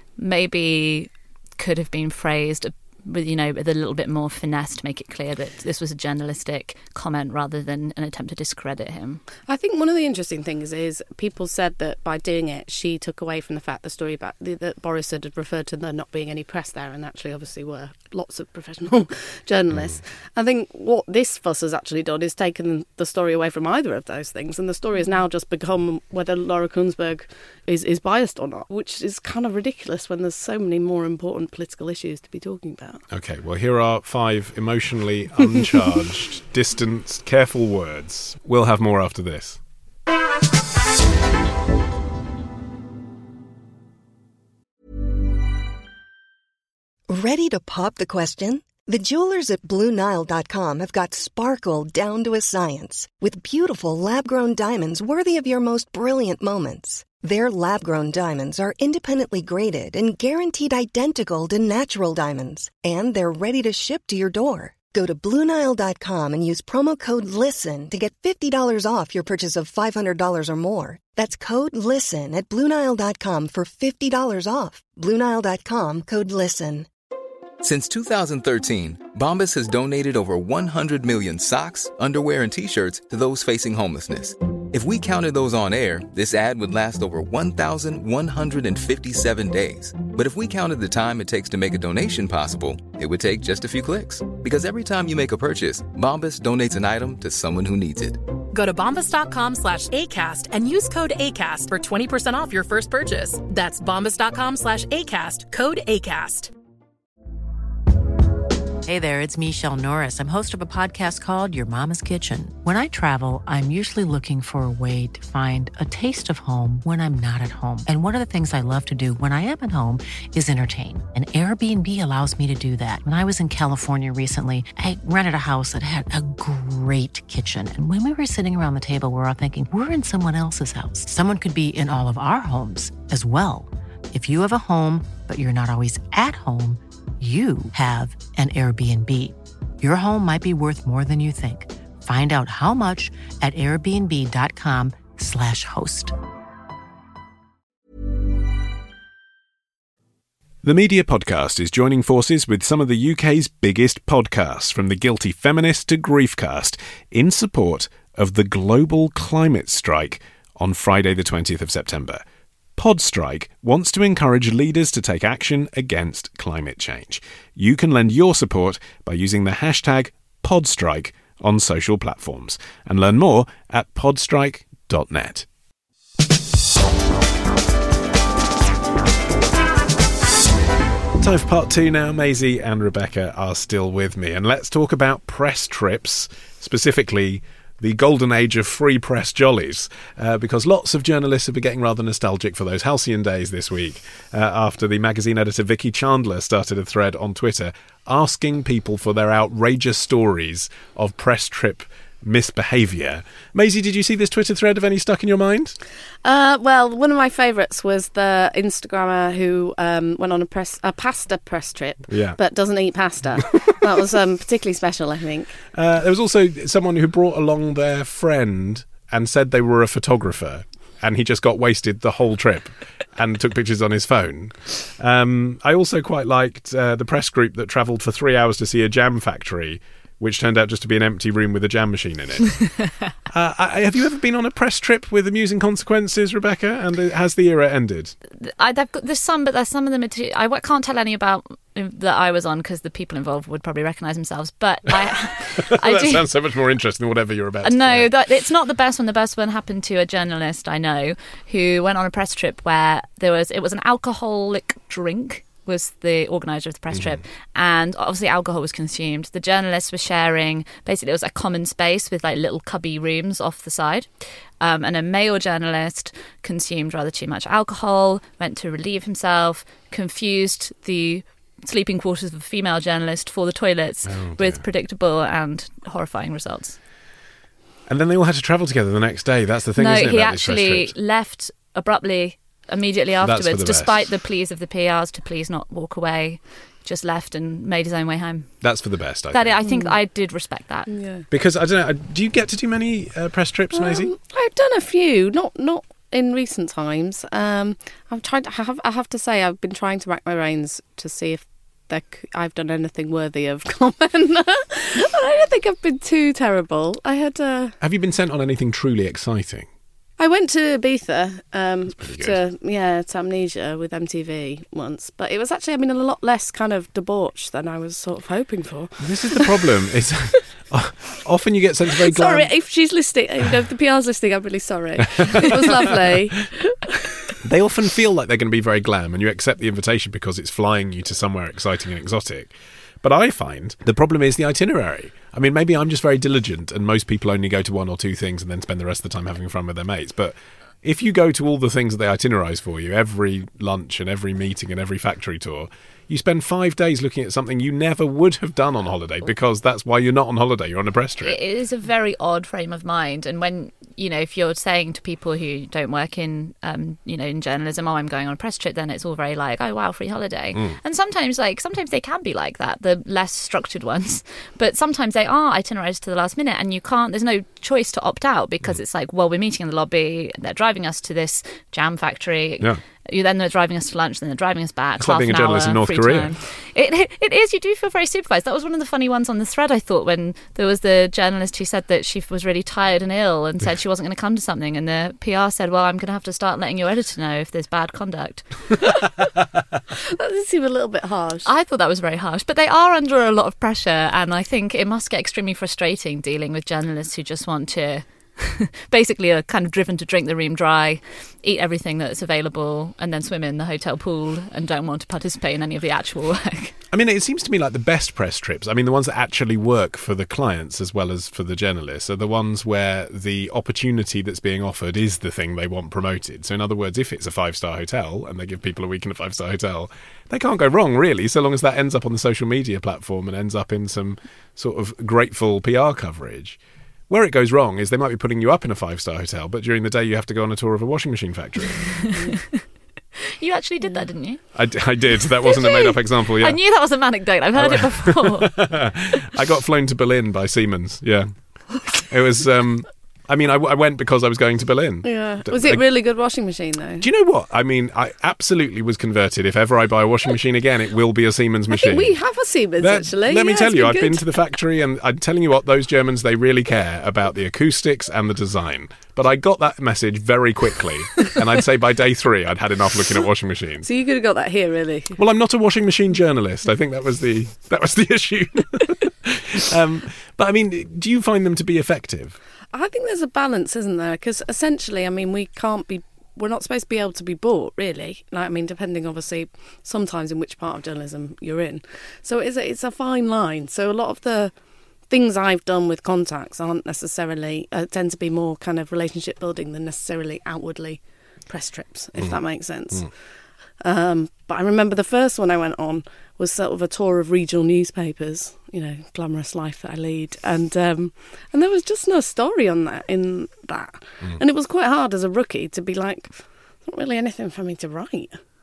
maybe could have been phrased with you know with a little bit more finesse to make it clear that this was a journalistic comment rather than an attempt to discredit him. I think one of the interesting things is people said that by doing it, she took away from the fact the story about that Boris had referred to there not being any press there, and actually obviously were lots of professional journalists. Mm. I think what this fuss has actually done is taken the story away from either of those things, and the story has now just become whether Laura Kuenssberg is is biased or not, which is kind of ridiculous when there's so many more important political issues to be talking about. Okay, well, here are five emotionally uncharged, distant, careful words. We'll have more after this. Ready to pop the question? The jewelers at Bluenile.com have got sparkle down to a science with beautiful lab grown diamonds worthy of your most brilliant moments. Their lab grown diamonds are independently graded and guaranteed identical to natural diamonds, and they're ready to ship to your door. Go to Bluenile.com and use promo code LISTEN to get $50 off your purchase of $500 or more. That's code LISTEN at Bluenile.com for $50 off. Bluenile.com code LISTEN. Since 2013, Bombas has donated over 100 million socks, underwear, and t shirts to those facing homelessness if we counted those on air, this ad would last over 1,157 days. But if we counted the time it takes to make a donation possible, it would take just a few clicks. Because every time you make a purchase, Bombas donates an item to someone who needs it. Go to bombas.com slash ACAST and use code ACAST for 20% off your first purchase. That's bombas.com slash ACAST, code ACAST. Hey there, it's Michelle Norris. I'm host of a podcast called Your Mama's Kitchen. When I travel, I'm usually looking for a way to find a taste of home when I'm not at home. And one of the things I love to do when I am at home is entertain. And Airbnb allows me to do that. When I was in California recently, I rented a house that had a great kitchen. And when we were sitting around the table, we we're all thinking, we're in someone else's house. Someone could be in all of our homes as well. If you have a home, but you're not always at home, you have an Airbnb. Your home might be worth more than you think. Find out how much at airbnb.com/slash host. The Media Podcast is joining forces with some of the UK's biggest podcasts, from The Guilty Feminist to Griefcast, in support of the global climate strike on Friday, the 20th of September. Podstrike wants to encourage leaders to take action against climate change. You can lend your support by using the hashtag Podstrike on social platforms and learn more at podstrike.net. Time for part two now. Maisie and Rebecca are still with me, and let's talk about press trips, specifically the golden age of free press jollies, uh, because lots of journalists have been getting rather nostalgic for those halcyon days this week uh, after the magazine editor Vicky Chandler started a thread on Twitter asking people for their outrageous stories of press trip misbehaviour. Maisie, did you see this Twitter thread? Have any stuck in your mind? Uh, well, one of my favourites was the Instagrammer who um, went on a press a pasta press trip, yeah. but doesn't eat pasta. that was um, particularly special, I think. Uh, there was also someone who brought along their friend and said they were a photographer. And he just got wasted the whole trip and took pictures on his phone. Um, I also quite liked uh, the press group that travelled for three hours to see a jam factory which turned out just to be an empty room with a jam machine in it. uh, have you ever been on a press trip with amusing consequences, Rebecca? And has the era ended? I, have got, there's some, but there's some of them. I can't tell any about that I was on because the people involved would probably recognise themselves. But I, I that do, sounds so much more interesting than whatever you're about. no, that, it's not the best one. The best one happened to a journalist I know who went on a press trip where there was it was an alcoholic drink was the organizer of the press trip, and obviously alcohol was consumed. The journalists were sharing. Basically, it was a common space with like little cubby rooms off the side. Um, and a male journalist consumed rather too much alcohol, went to relieve himself, confused the sleeping quarters of a female journalist for the toilets Oh, with predictable and horrifying results. And then they all had to travel together the next day. That's the thing, no, he about these press actually left abruptly immediately afterwards, the despite the pleas of the PRs to please not walk away. Just left and made his own way home. That's for the best, I That think. I think I did respect that. Yeah. Because I don't know. Do you get to do many uh, press trips, Maisie? Um, I've done a few, not not in recent times. Um, I've tried. I have, I have to say, I've been trying to rack my brains to see if there, c- I've done anything worthy of comment. I don't think I've been too terrible. I had. Uh, Have you been sent on anything truly exciting? I went to Ibiza um, to yeah to Amnesia with MTV once, but it was actually I mean a lot less kind of debauch than I was sort of hoping for. This is the problem. Is often you get sent to very glam- Sorry if she's listening. You know, if the PR's listening, I'm really sorry. it was lovely. They often feel like they're going to be very glam, and you accept the invitation because it's flying you to somewhere exciting and exotic. But I find the problem is the itinerary. I mean, maybe I'm just very diligent, and most people only go to one or two things and then spend the rest of the time having fun with their mates. But if you go to all the things that they itinerize for you, every lunch and every meeting and every factory tour, you spend five days looking at something you never would have done on holiday because that's why you're not on holiday. You're on a press trip. It is a very odd frame of mind, and when you know if you're saying to people who don't work in, um, you know, in journalism, "Oh, I'm going on a press trip," then it's all very like, "Oh, wow, free holiday." Mm. And sometimes, like, sometimes they can be like that, the less structured ones, but sometimes they are itineraries to the last minute, and you can't. There's no choice to opt out Mm. because it's like, well, we're meeting in the lobby, and they're driving us to this jam factory. Yeah. You then they're driving us to lunch, then they're driving us back. It's like being a journalist hour, in North Korea. It, it it is. You do feel very supervised. That was one of the funny ones on the thread. I thought when there was the journalist who said that she was really tired and ill and said she wasn't going to come to something, and the PR said, "Well, I'm going to have to start letting your editor know if there's bad conduct." That does seem a little bit harsh. I thought that was very harsh, but they are under a lot of pressure, and I think it must get extremely frustrating dealing with journalists who just want to. basically, are kind of driven to drink the room dry, eat everything that's available, and then swim in the hotel pool and don't want to participate in any of the actual work. I mean, it seems to me like the best press trips, I mean, the ones that actually work for the clients as well as for the journalists, are the ones where the opportunity that's being offered is the thing they want promoted. So, in other words, if it's a five star hotel and they give people a week in a five star hotel, they can't go wrong, really, so long as that ends up on the social media platform and ends up in some sort of grateful PR coverage. Where it goes wrong is they might be putting you up in a five star hotel, but during the day you have to go on a tour of a washing machine factory. You actually did that, didn't you? I, d- I did. That wasn't a made up example. Yeah. I knew that was an anecdote. I've heard it before. I got flown to Berlin by Siemens. Yeah, it was. Um, I mean, I went because I was going to Berlin. yeah. Was it really good washing machine though? Do you know what? I mean, I absolutely was converted. If ever I buy a washing machine again, it will be a Siemens I machine. we have a Siemens That- actually. Let me tell you, I've good. been to the factory, and I'm telling you what, those Germans they really care about the acoustics and the design. But I got that message very quickly, and I'd say by day three, I'd had enough looking at washing machines. So you could have got that here, really. Well, I'm not a washing machine journalist. I think that was the that was the issue. um, but I mean, do you find them to be effective? I think there's a balance, isn't there? Because essentially, I mean, we can't be. We're not supposed to be able to be bought, really. Like, I mean, depending, obviously, sometimes in which part of journalism you're in. So it's a, it's a fine line. So a lot of the things I've done with contacts aren't necessarily uh, tend to be more kind of relationship building than necessarily outwardly press trips, if that makes sense. Um, but I remember the first one I went on was sort of a tour of regional newspapers, you know, glamorous life that I lead, and um, and there was just no story on that in that, and it was quite hard as a rookie to be like, "There's not really anything for me to write.